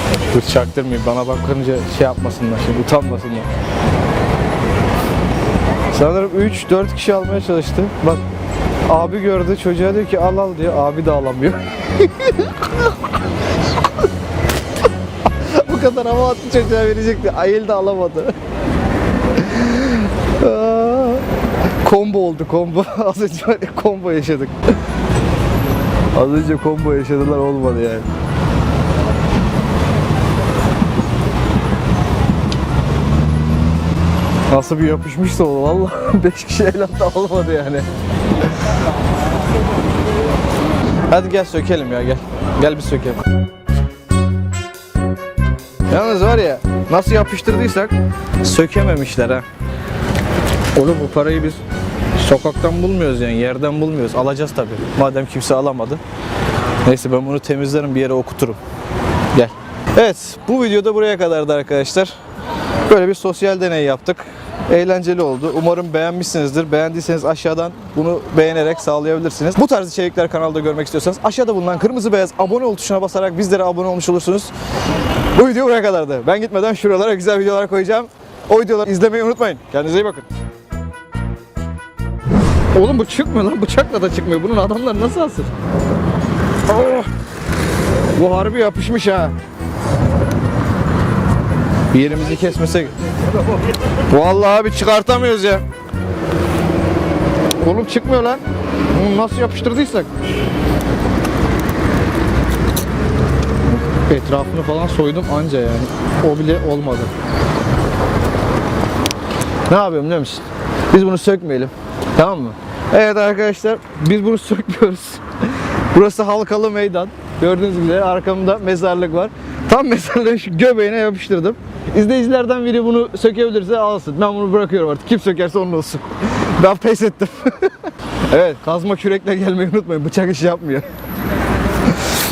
Dur çaktırmayayım bana bakınca şey yapmasınlar şimdi utanmasınlar. Sanırım 3-4 kişi almaya çalıştı. Bak abi gördü çocuğa diyor ki al al diyor. Abi de alamıyor. Bu kadar hava attı çocuğa verecekti. Ayıl da alamadı. Aa, combo oldu combo. Az önce combo yaşadık. Az önce combo yaşadılar olmadı yani. Nasıl bir yapışmışsa o valla 5 kişi el attı olmadı yani. Hadi gel sökelim ya gel. Gel bir sökelim. Yalnız var ya nasıl yapıştırdıysak sökememişler ha. Oğlum bu parayı biz sokaktan bulmuyoruz yani yerden bulmuyoruz. Alacağız tabi. Madem kimse alamadı. Neyse ben bunu temizlerim bir yere okuturum. Gel. Evet bu videoda buraya kadardı arkadaşlar. Böyle bir sosyal deney yaptık. Eğlenceli oldu. Umarım beğenmişsinizdir. Beğendiyseniz aşağıdan bunu beğenerek sağlayabilirsiniz. Bu tarz içerikler kanalda görmek istiyorsanız aşağıda bulunan kırmızı beyaz abone ol tuşuna basarak bizlere abone olmuş olursunuz. Bu video buraya kadardı. Ben gitmeden şuralara güzel videolar koyacağım. O videoları izlemeyi unutmayın. Kendinize iyi bakın. Oğlum bu çıkmıyor lan. Bıçakla da çıkmıyor. Bunun adamlar nasıl asır? Oh! Bu harbi yapışmış ha. Bir yerimizi kesmesek. Vallahi abi çıkartamıyoruz ya. Oğlum çıkmıyor lan. Bunu nasıl yapıştırdıysak. Etrafını falan soydum anca yani. O bile olmadı. Ne yapıyorum biliyor musun? Biz bunu sökmeyelim. Tamam mı? Evet arkadaşlar biz bunu sökmüyoruz. Burası halkalı meydan. Gördüğünüz gibi arkamda mezarlık var. Tam mezarlığın şu göbeğine yapıştırdım. İzleyicilerden biri bunu sökebilirse alsın. Ben bunu bırakıyorum artık. Kim sökerse onun olsun. ben pes ettim. evet kazma kürekle gelmeyi unutmayın. Bıçak işi yapmıyor.